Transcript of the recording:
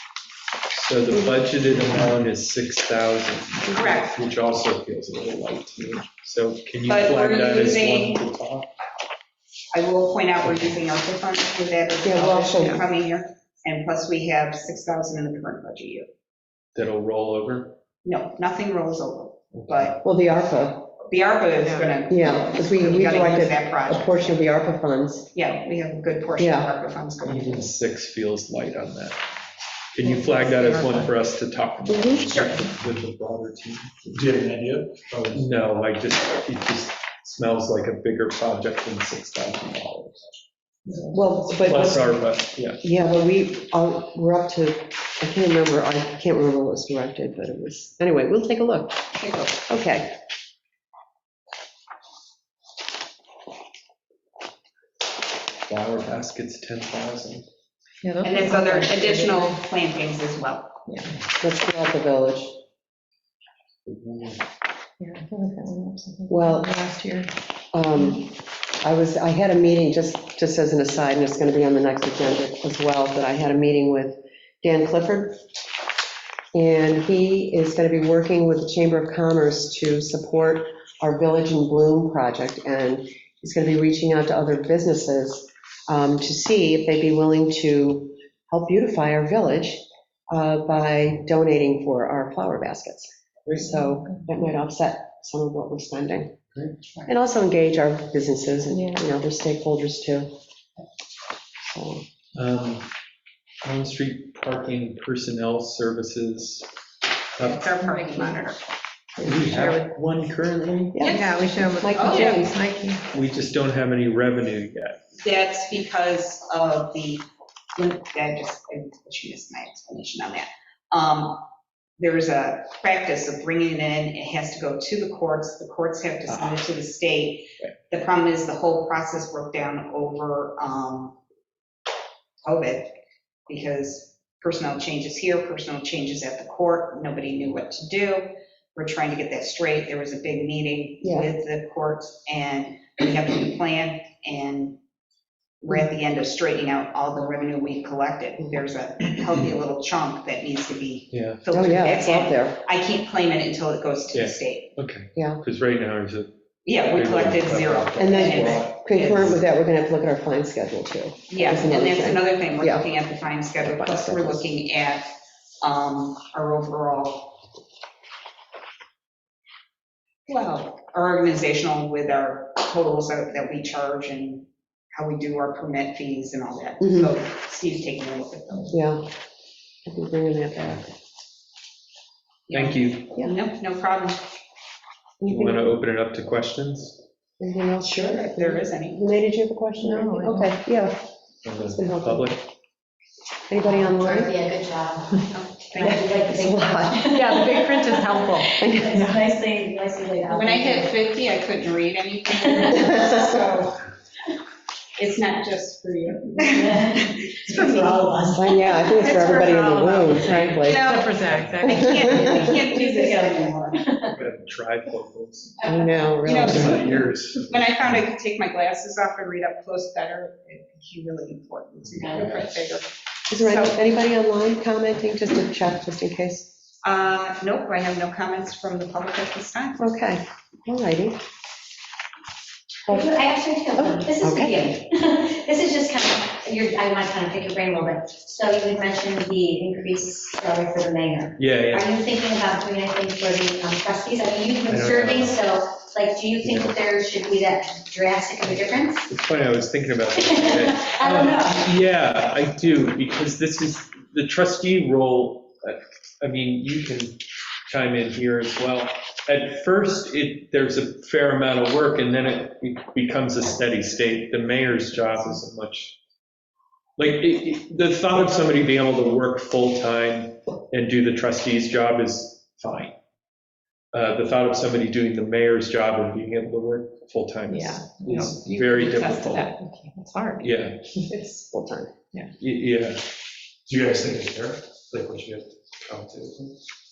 So the budgeted amount is 6,000. Correct. Which also feels a little light to me. So can you But flag we're that as using- one to top? I will point out we're using our funds for that as Yeah, well well, this so- coming year. And plus, we have 6,000 in the current budget year. That'll roll over? No, nothing rolls over, but Well, the ARPA, the ARPA is gonna. yeah, because we We we gotta use elected that a project. portion of the ARPA funds. Yeah, we have a good portion of ARPA funds going. Even six feels light on that. Can you flag that as one for us to talk about? Sure. With the broader team? Do you have an idea? Oh, No, I just, it just smells like a bigger project than $6,000. Well, Plus but, our, but, yeah. yeah, but we, all- we're up to, I can't remember, I can't remember what was directed, but it was, anyway, we'll take a look. Take a look. Okay. Flower baskets, 10,000. And there's other additional plantings as well. Let's go out the village. Well, Last year. Um, I was, I had a meeting, just, just as an aside, and it's going to be on the next agenda as well, but I had a meeting with Dan Clifford. And he is going to be working with the Chamber of Commerce to support our Village in Bloom project. And he's going to be reaching out to other businesses um, to see if they'd be willing to help beautify our village uh, by donating for our flower baskets. So that might offset some of what we're spending. And also engage our businesses and, you know, their stakeholders too. So, Um, on-street parking personnel services. Uh, That's our parking monitor. We have one currently, Yeah, Yeah, we should have. Mike Oh, and yeah. James. Mikey. we just don't have any revenue yet. That's because of the, I just, I she missed my explanation on that. Um, There is a practice of bringing it in, it has to go to the courts, the courts have to send it to the state. The problem is the whole process broke down over um, COVID because personnel changes here, personnel changes at the court, nobody knew what to do. We're trying to get that straight. There was a big meeting Yeah. with the courts and we have a new plan and we're at the end of straightening out all the revenue we've collected. There's a healthy little chunk that needs to be Yeah, Oh, filtered yeah, back it's out in. there. I can't claim it until it goes to Yeah. the state. okay. Yeah. Because right now, it's a. Yeah, we collected zero. And then it's- concurrent with that, we're going to have to look at our fine schedule too. Yeah, That's and another that's thing. another thing, we're Yeah. looking at the fine schedule, Fine plus we're schedules. looking at um, our overall, well, our organizational with our totals that that we charge and how we do our permit fees and all that. Mhm. So Steve's taking a look at those. Yeah. I'll be bringing that back. Thank you. Yeah. No, no problem, You want Anything to open it up to questions? anything else? sure, if there is any. Renee, did you have a question? or No, anything? I Okay, yeah. from the been helpful. Public? Anybody online? Yeah, good job. Thank you. It's a lot. Yeah, the big print is helpful. It's nicely, nicely laid out. When I hit 50, I couldn't read anything, so it's not just for you. It's for all of us. Well, Yeah, I think it's for It's for everybody in the all of room, us, right? frankly. Except for Zach. I Zach. can't, I can't do this anymore. Trifocals. I know, really. Years. When I found I could take my glasses off and read up close better, it became really important to have a print bigger. Is there any- anybody online commenting, just to check, just in case? Uh, Nope, I have no comments from the public at this time. Okay, all righty. I actually do. This is for Okay. you. This is just kind of, your I want to kind of pick your brain a little bit. So you had mentioned the increased salary for the mayor. Yeah, Are yeah. you thinking about doing anything for the um, trustees? I mean, you've I been don't serving, know. so like, do you think that there should be that drastic of a difference? It's funny, I was thinking about this today. I don't know. Um, Yeah, I do, because this is, the trustee role, uh, I mean, you can chime in here as well. At first, it, there's a fair amount of work, and then it be- becomes a steady state. The mayor's job isn't much, like, it- it- the thought of somebody being able to work full-time and do the trustee's job is fine. Uh, The thought of somebody doing the mayor's job and being able to work full-time is, Yeah. is You very can attest to difficult. that. It's hard. Yeah. It's full time. Y- Yeah, Do uh, you guys think it's fair? Like, what you have come to?